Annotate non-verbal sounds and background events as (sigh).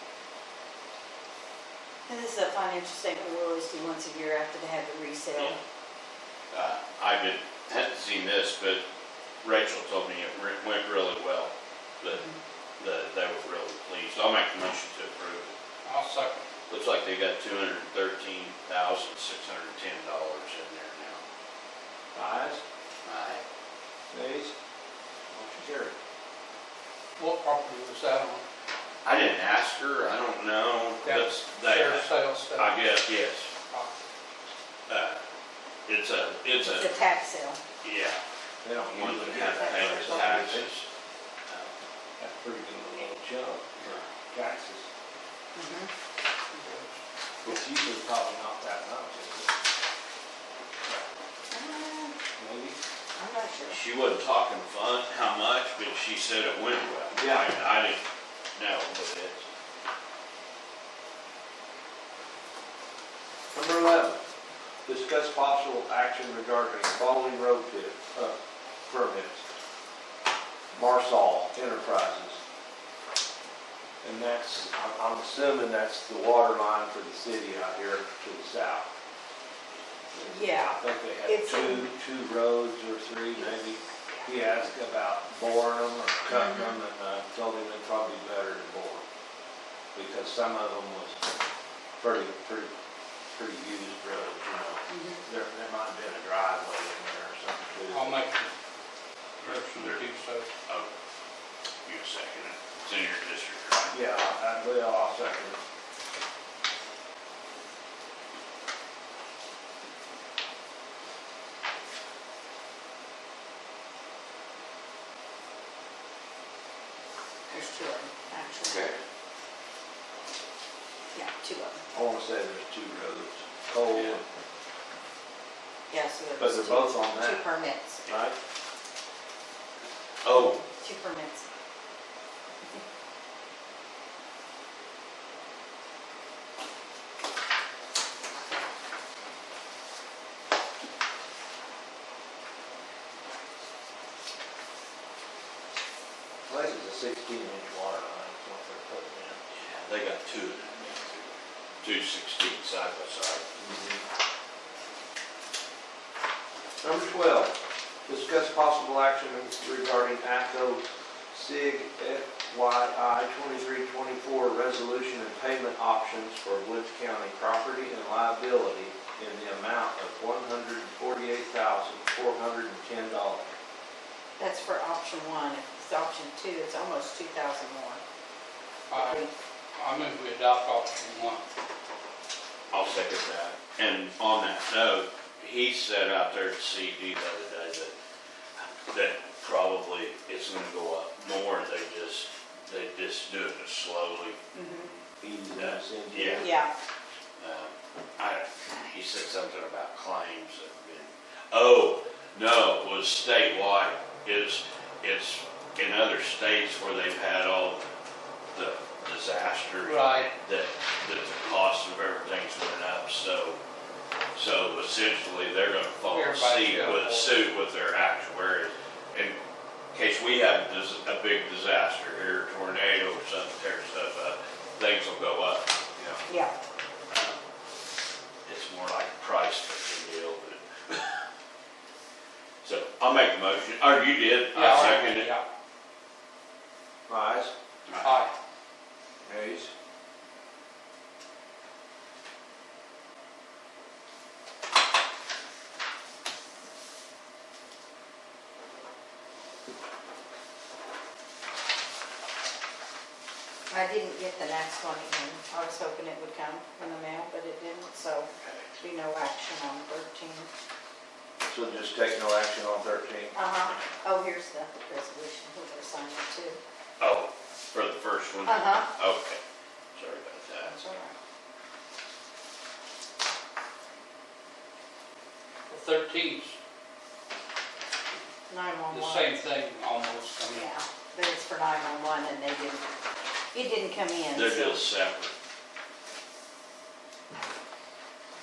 And this is a financial statement we always do once a year after they have the resale. Uh, I did, hadn't seen this, but Rachel told me it re- went really well, that, that they were really pleased. I'll make the motion to approve. I'll second. Looks like they got two hundred and thirteen thousand, six hundred and ten dollars in there now. Ayes, Aye. nays, motion carried. What property was that on? I didn't ask her, I don't know. That's, Sheriff's they, sales I guess, tax. yes. Uh, It's a, it's It's a, a tax sale. yeah, They don't one usually get that kind of that pays much taxes. That's pretty good little chunk, Uh, taxes. Mhm. It's usually probably not that much, is it? Uh, Maybe? I'm not sure. She wasn't talking fun, how much, but she said it went well. Yeah. I I didn't know, but it's. Number eleven, discuss possible action regarding following road pit, uh, permits. Marsall Enterprises. And that's, I'm- I'm assuming that's the water line for the city out here to the south. Yeah. I think they had It's- two, two roads or three maybe. He asked about boring them or cutting them and I told him it'd probably be better to bore. Because some of them was pretty, pretty, pretty used roads, you know. Mhm. There, there might have been a driveway in there or something too. I'll make the motion to do so. Oh, you a second, it. it's in your district, right? Yeah, I, well, I'll second it. There's two of them, actually. Yeah, two of them. I wanna say there's two roads, Cole, Yeah. and- Yeah, so there's two. but they're both on Two that, permits, right? Oh, two permits. Place is a sixteen inch water line, is what they're putting in. yeah, they got two of them, yeah, two two sixteen side by side. Number 12, discuss possible action regarding ACO SIG FYI 2324 resolution and payment options for Woods County property and liability in the amount of $148,410. That's for option one. If it's option two, it's almost two thousand more. Uh, I, I move we adopt option one. I'll second that. And on that note, he said out there at CD the other day that, that probably it's gonna go up more, they just, they just doing it slowly. Easy Yeah. to send you. Yeah. Yeah, Um, I, he said something about claims that have been, oh, no, it was statewide. It's, it's in other states where they've had all the disasters. Right. That, that the cost of everything's went up, so, so essentially they're gonna follow Everybody's suit got with, more. suit with their actuaries. In case we have dis- a big disaster here, tornado or something tears stuff up, things will go up, you know. yeah. Uh, It's more like a price fixing deal, but. (laughs) So I'll make the motion, or you did, Yeah, I second it. yeah. Ayes? Aye. Ayes. I didn't get the next one in. I was hoping it would come in the mail, but it didn't, so be no action on thirteen. So just take no action on 13? Uh-huh. Oh, here's the resolution. We're gonna sign it too. Oh, for the first one? Uh-huh. Okay, sorry about that. That's all right. Thirteen's the same 911. thing almost, I mean, Yeah, but it's for 911 and they didn't, it didn't come in. They're so- just separate.